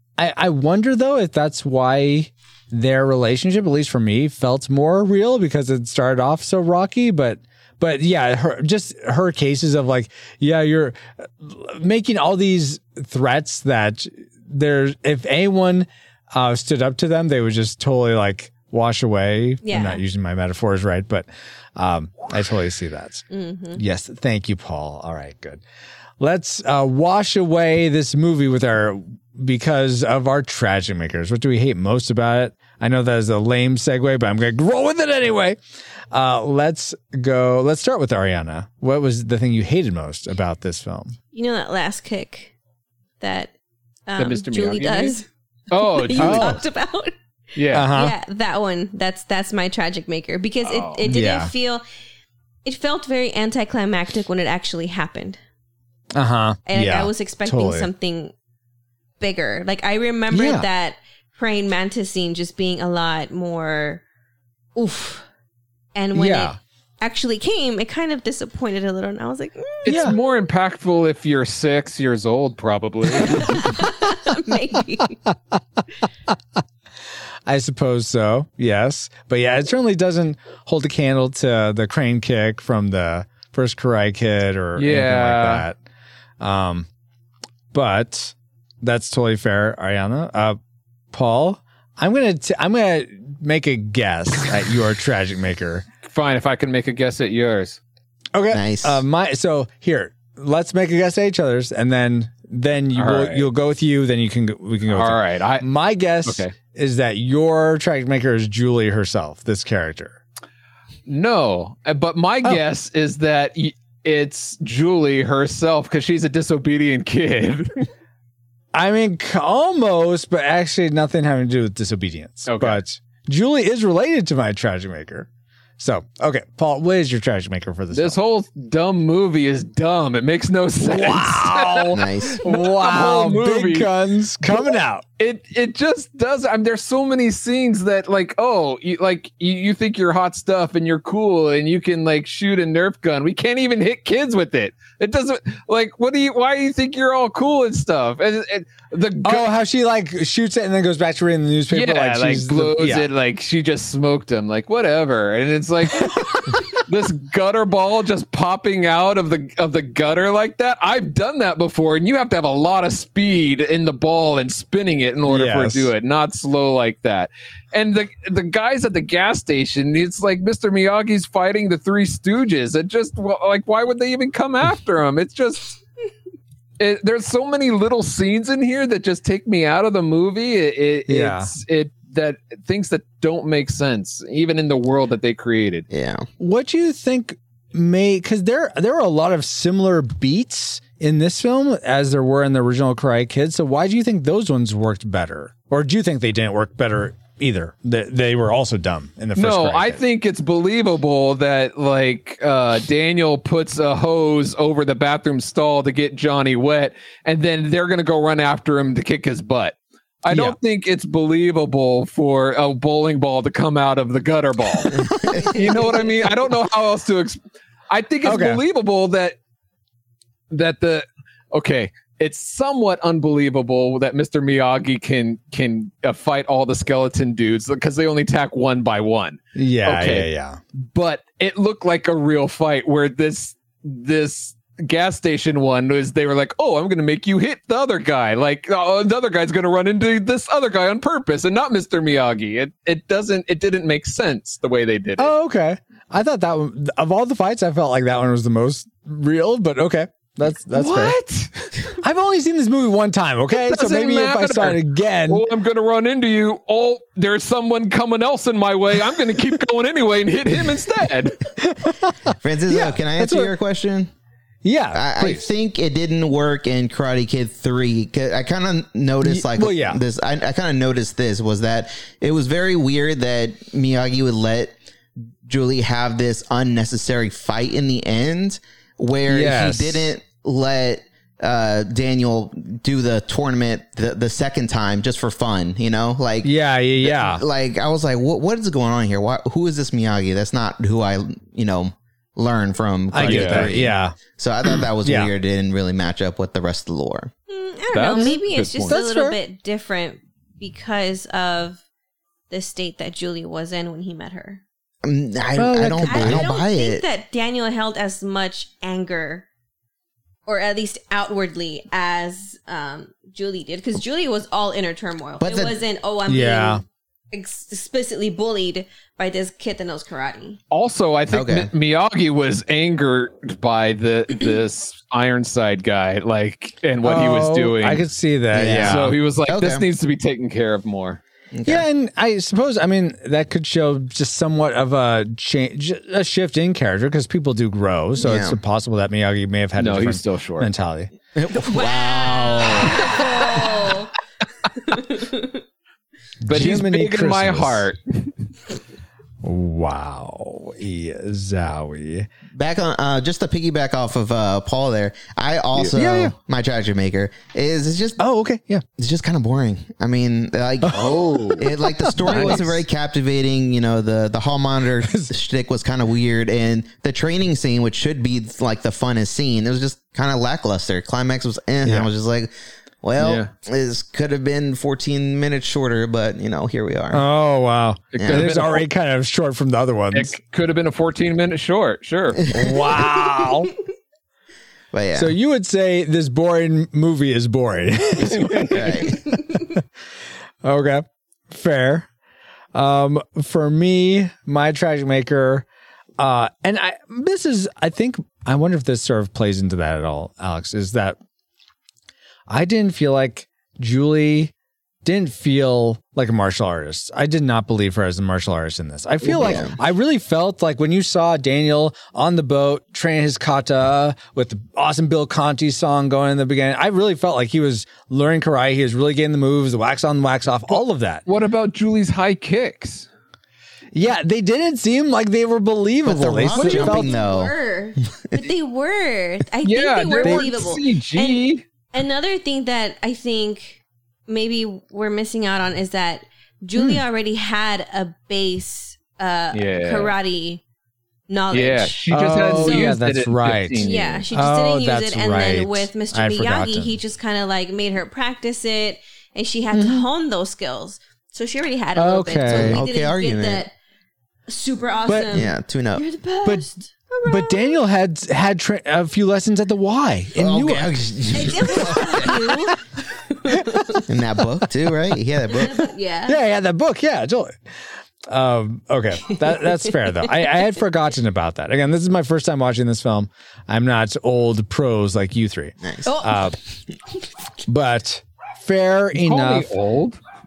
I, I wonder though if that's why their relationship, at least for me, felt more real because it started off so rocky, but but yeah, her just her cases of like, yeah, you're making all these threats that there's if anyone uh, stood up to them, they would just totally like wash away. Yeah. I'm not using my metaphors right, but um, I totally see that. Yes, thank you, Paul. All right, good. Let's uh, wash away this movie with our because of our tragic makers. What do we hate most about it? I know that is a lame segue, but I'm going to roll with it anyway. Uh, let's go. Let's start with Ariana. What was the thing you hated most about this film? You know that last kick that um, Mr. Julie Miyagi does. Oh, you Oh. talked about. yeah. Uh-huh. Yeah, that one. That's that's my tragic maker because it, it didn't Yeah. feel. It felt very anticlimactic when it actually happened, Uh huh. and yeah, I was expecting totally. something bigger. Like I remember Yeah. that praying mantis scene just being a lot more oof, and when Yeah. it actually came, it kind of disappointed a little, and I was like, mm, It's Yeah. more impactful if you're six years old, probably. maybe. I suppose so. Yes, but yeah, it certainly doesn't hold a candle to the crane kick from the first Karate Kid or Yeah. anything like that. Um, but that's totally fair, Ariana. Uh, Paul, I'm gonna t- I'm gonna make a guess at your tragic maker. Fine, if I can make a guess at yours. Okay, Nice. Uh, my so here, let's make a guess at each other's, and then then you All will right. you'll go with you. Then you can go, we can go. with All you. right, I My guess Okay. is that your tragic maker is Julie herself, this character. no, uh, but my Oh. guess is that y- it's Julie herself because she's a disobedient kid. I mean, almost, but actually nothing having to do with disobedience. Okay. But Julie is related to my tragic maker. So, okay, Paul, what is your tragic maker for this? this film? whole dumb movie is dumb. It makes no sense. Wow. Nice. wow, big guns coming out. It it just does. I mean, there's so many scenes that like, oh, you like you, you think you're hot stuff and you're cool and you can like shoot a Nerf gun. We can't even hit kids with it. It doesn't like. What do you? Why do you think you're all cool and stuff? And, and the oh, gu- Oh, how she like shoots it and then goes back to reading the newspaper. yeah, like, like, she's the- blows yeah. it like she just smoked him. Like whatever. And it's like this gutter ball just popping out of the of the gutter like that. I've done that before, and you have to have a lot of speed in the ball and spinning it in order for it Yes. to do it, not slow like that. And the the guys at the gas station, it's like Mr. Miyagi's fighting the Three Stooges. It just like why would they even come after him? It's just. It, there's so many little scenes in here that just take me out of the movie. It, it, Yeah. it's it that things that don't make sense, even in the world that they created. Yeah. what do you think may because there there are a lot of similar beats in this film as there were in the original Karate Kid. So why do you think those ones worked better, or do you think they didn't work better either? They, they were also dumb in the first. No, Karate I Kid. think it's believable that like uh, Daniel puts a hose over the bathroom stall to get Johnny wet, and then they're gonna go run after him to kick his butt. I don't think it's believable for a bowling ball to come out of the gutter ball. you know what I mean? I don't know how else to. Exp- I think it's Okay. believable that that the okay. It's somewhat unbelievable that Mr. Miyagi can can uh, fight all the skeleton dudes because they only attack one by one Yeah, Okay. yeah, yeah. but it looked like a real fight where this this gas station one was they were like oh i'm gonna make you hit the other guy like oh, the other guy's gonna run into this other guy on purpose and not mr miyagi it it doesn't it didn't make sense the way they did it Oh, okay. I thought that one of all the fights, I felt like that one was the most real. But okay, that's that's fair. what I've only seen this movie one time. Okay, so doesn't maybe if I start it again, oh i'm gonna run into you oh there's someone coming else in my way i'm gonna keep going anyway and hit him instead Francisco, Yeah, can I answer what- your question? yeah, I, I think it didn't work in Karate Kid 3. 'Cause I kind of noticed like well, yeah. this. I, I kind of noticed this was that it was very weird that Miyagi would let Julie have this unnecessary fight in the end where Yes. he didn't let uh, Daniel do the tournament the, the second time just for fun, you know, like yeah, yeah, yeah. like I was like, what what is going on here? Why, who is this Miyagi? That's not who I you know learned from. I Karate get that. Yeah. So I thought that was Yeah. weird. It didn't really match up with the rest of the lore. Mm, I don't know. Maybe it's just point. a That's little fair. bit different because of the state that Julie was in when he met her. Um, I, I don't. I, I, don't, I don't buy think it. that Daniel held as much anger, or at least outwardly, as um, Julie did. Because Julie was all inner turmoil. But it the- wasn't, oh, I'm Yeah. being ex- explicitly bullied by this kid that knows karate. Also, I think Okay. Mi- Miyagi was angered by the this Ironside guy, like, and what he was Oh, doing. I could see that. Yeah. Yeah. So he was like, "This needs to be taken care of more." Yeah, and I suppose I mean that could show just somewhat of a change, a shift in character because people do grow. So Yeah. it's possible that Miyagi may have had No, a he's still short. mentality. Wow. But he's Jiminy big in my heart. Wow, Zowie. Back on, uh, just to piggyback off of uh, Paul there. I also Yeah, yeah. my tragic maker is it's just Oh, okay, yeah. it's just kind of boring. I mean, like oh, it, like the story wasn't very captivating. You know, the the hall monitor shtick was kind of weird, and the training scene, which should be like the funnest scene, it was just kind of lackluster. Climax was, eh, and I was just like, well, Yeah. this could have been 14 minutes shorter, but you know, here we are. Oh, wow. It It could is been a already kind of short from the other ones. It could have been a 14 minute short, sure. wow. but yeah, So you would say this boring movie is boring. right. Okay. Fair. Um, for me, my tragic maker, uh, and I, this is, I think, I wonder if this sort of plays into that at all, Alex, is that I didn't feel like Julie didn't feel like a martial artist. I did not believe her as a martial artist in this. I feel like I really felt like when you saw Daniel on the boat train his kata with the awesome Bill Conti song going in the beginning, I really felt like he was learning karate. He was really getting the moves, the wax on, wax off, all of that. What about Julie's high kicks? Yeah, they didn't seem like they were believable. But the they rock jumping felt- though, Were. but they were. I Yeah, think they were they were believable. CG. And another thing that I think maybe we're missing out on is that Julie already had a base uh, Yeah. karate knowledge. Yeah, she just hadn't Oh, used yeah, that's right. Yeah, she just Oh, didn't use it. And right. then with Mr. I'd Miyagi, forgotten. he just kind of like made her practice it and she had Mm-hmm. to hone those skills. So she already had a little bit. So Okay. we Okay didn't argument. get that super awesome. yeah, tune up. You're the best. But- But Daniel had had tra- a few lessons at the Y in Oh, Newark. okay. It was in that book too, right? He had that book. you. Yeah. Yeah, yeah, that book. Yeah, totally. Um, okay, that that's fair though. I, I had forgotten about that. Again, this is my first time watching this film. I'm not old pros like you three, Nice. Oh, uh, but fair Call me enough. old.